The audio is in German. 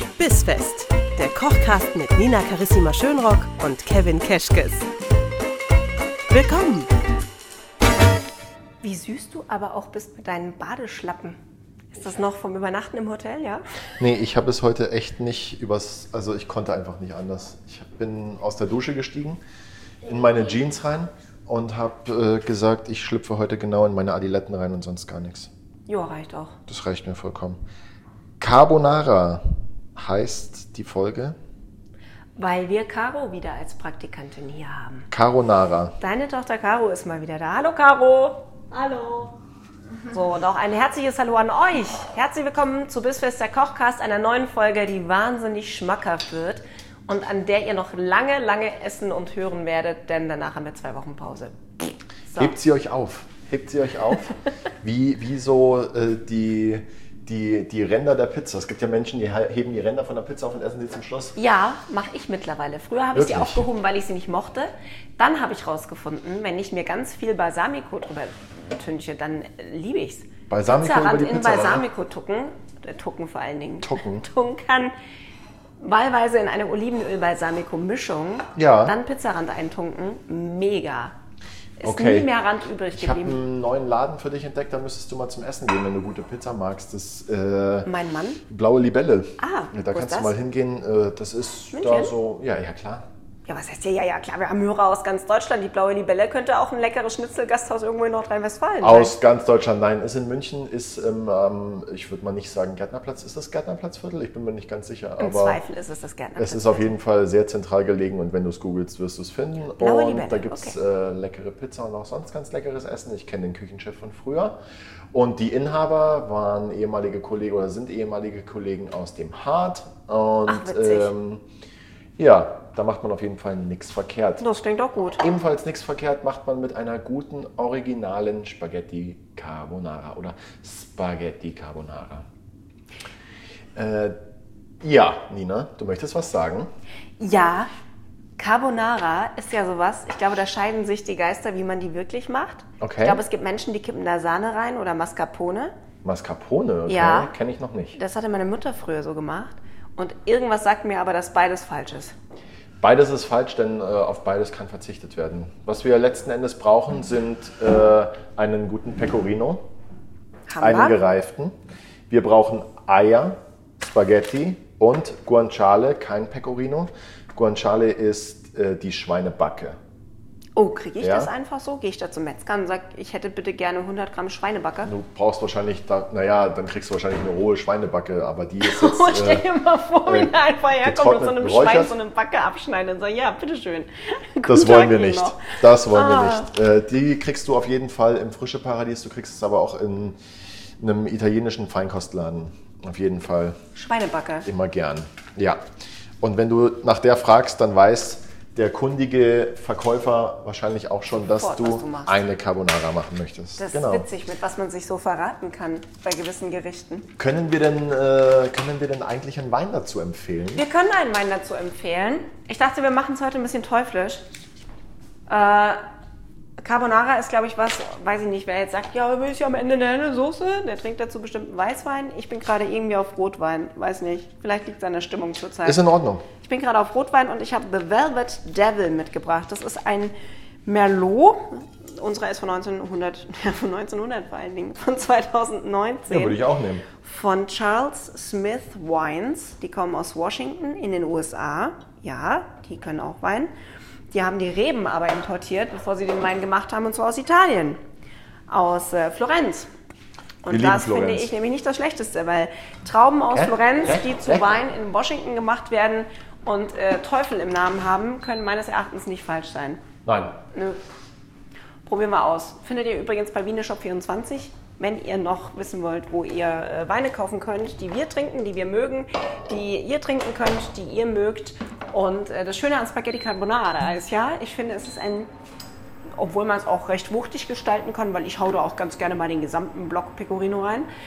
Bissfest, der Kochcast mit Nina Carissima Schönrock und Kevin Keschkes. Willkommen! Wie süß du aber auch bist mit deinen Badeschlappen. Ist das noch vom Übernachten im Hotel, ja? Nee, ich habe es heute echt nicht übers. Also ich konnte einfach nicht anders. Ich bin aus der Dusche gestiegen, in meine Jeans rein und habe äh, gesagt, ich schlüpfe heute genau in meine Adiletten rein und sonst gar nichts. Ja, reicht auch. Das reicht mir vollkommen. Carbonara heißt die Folge. Weil wir Caro wieder als Praktikantin hier haben. Carbonara. Deine Tochter Caro ist mal wieder da. Hallo Caro! Hallo! So, und auch ein herzliches Hallo an euch. Herzlich willkommen zu Bissfest der Kochcast, einer neuen Folge, die wahnsinnig schmackhaft wird und an der ihr noch lange, lange essen und hören werdet, denn danach haben wir zwei Wochen Pause. So. Hebt sie euch auf. Hebt sie euch auf. wie, wie so äh, die, die, die Ränder der Pizza. Es gibt ja Menschen, die he- heben die Ränder von der Pizza auf und essen sie zum Schluss. Ja, mache ich mittlerweile. Früher habe ich sie Wirklich? aufgehoben, weil ich sie nicht mochte. Dann habe ich rausgefunden, wenn ich mir ganz viel Balsamico drüber tünche, dann äh, liebe ich's. Balsamico über Pizzarand die in Pizza, oder? Balsamico tucken, äh, tucken vor allen Dingen. Tucken. Tunkern. Wahlweise in eine Olivenöl-Balsamico-Mischung. Ja. Dann Pizzarand eintunken. Mega. Ist Okay. nie mehr Rand übrig Ich habe geblieben. einen neuen Laden für dich entdeckt, da müsstest du mal zum Essen gehen, wenn du gute Pizza magst. Das äh, Mein Mann? Blaue Libelle. Ah, Ja, wo da ist kannst das? du mal hingehen. äh, Das ist da München? so. Ja, ja, klar. Ja, was heißt ja, ja, ja, klar, wir haben Hörer aus ganz Deutschland. Die blaue Libelle könnte auch ein leckeres Schnitzelgasthaus irgendwo in Nordrhein-Westfalen sein. Aus ganz Deutschland. Nein, ist in München, ist im, ähm, ich würde mal nicht sagen Gärtnerplatz. Ist das Gärtnerplatzviertel? Ich bin mir nicht ganz sicher. Im aber Zweifel ist es das Gärtner. es ist auf jeden Fall sehr zentral gelegen und wenn du es googelst, wirst du es finden. Blaue und Libelle, da gibt es okay. äh, leckere Pizza und auch sonst ganz leckeres Essen. Ich kenne den Küchenchef von früher. Und die Inhaber waren ehemalige Kollegen oder sind ehemalige Kollegen aus dem Hart. Und Ach, witzig. ähm, ja, da macht man auf jeden Fall nichts verkehrt. Das klingt auch gut. Ebenfalls nichts verkehrt macht man mit einer guten, originalen Spaghetti Carbonara oder Spaghetti Carbonara. Äh, ja, Nina, du möchtest was sagen? Ja, Carbonara ist ja sowas. Ich glaube, da scheiden sich die Geister, wie man die wirklich macht. Okay. Ich glaube, es gibt Menschen, die kippen da Sahne rein oder Mascarpone. Mascarpone, okay, Ja. kenne ich noch nicht. Das hatte meine Mutter früher so gemacht. Und irgendwas sagt mir aber, dass beides falsch ist. Beides ist falsch, denn äh, auf beides kann verzichtet werden. Was wir letzten Endes brauchen, sind äh, einen guten Pecorino, Haben einen wir? gereiften. Wir brauchen Eier, Spaghetti und Guanciale, kein Pecorino. Guanciale ist äh, die Schweinebacke. Oh, kriege ich Ja. das einfach so? Gehe ich da zum Metzger und sage, ich hätte bitte gerne 100 Gramm Schweinebacke? Du brauchst wahrscheinlich, da, naja, dann kriegst du wahrscheinlich eine rohe Schweinebacke, aber die ist jetzt... Oh, stell dir mal vor, wie äh, der einfach herkommt und so einem getrocknet, Schwein geräuchert. so eine Backe abschneidet und sagt, ja, bitteschön. Guten Das Tag wollen wir Ihnen nicht. noch. Das wollen Ah. wir nicht. Äh, die kriegst du auf jeden Fall im Frische Paradies. Du kriegst es aber auch in einem italienischen Feinkostladen. Auf jeden Fall. Schweinebacke. Immer gern. Ja. Und wenn du nach der fragst, dann weiß der kundige Verkäufer wahrscheinlich auch schon, dass Sofort, du, was du machst. eine Carbonara machen möchtest. Das genau. ist witzig, mit was man sich so verraten kann bei gewissen Gerichten. Können wir, denn, äh, können wir denn eigentlich einen Wein dazu empfehlen? Wir können einen Wein dazu empfehlen. Ich dachte, wir machen es heute ein bisschen teuflisch. Äh, Carbonara ist, glaube ich, was, weiß ich nicht, wer jetzt sagt, ja, will ich am Ende eine helle Soße? Der trinkt dazu bestimmt einen Weißwein. Ich bin gerade irgendwie auf Rotwein, weiß nicht. Vielleicht liegt es an der Stimmung zurzeit. Ist in Ordnung. Ich bin gerade auf Rotwein und ich habe The Velvet Devil mitgebracht. Das ist ein Merlot. Unsere ist von 1900, ja, von 1900 vor allen Dingen, von 2019. Ja, würde ich auch nehmen. Von Charles Smith Wines. Die kommen aus Washington in den USA. Ja, die können auch Wein. Die haben die Reben aber importiert, bevor sie den Wein gemacht haben, und zwar aus Italien. Aus äh, Florenz. Wir Und lieben das finde Florenz. ich nämlich nicht das Schlechteste, weil Trauben aus Hä? Florenz, Hä? die zu Hä? Wein in Washington gemacht werden und äh, Teufel im Namen haben, können meines Erachtens nicht falsch sein. Nein. Nö. Probieren wir aus. Findet ihr übrigens bei Wiener Shop 24. Wenn ihr noch wissen wollt, wo ihr äh, Weine kaufen könnt, die wir trinken, die wir mögen, die ihr trinken könnt, die ihr mögt. Und äh, das Schöne an Spaghetti Carbonara ist ja, ich finde, es ist ein obwohl man es auch recht wuchtig gestalten kann, weil ich hau da auch ganz gerne mal den gesamten Block Pecorino rein.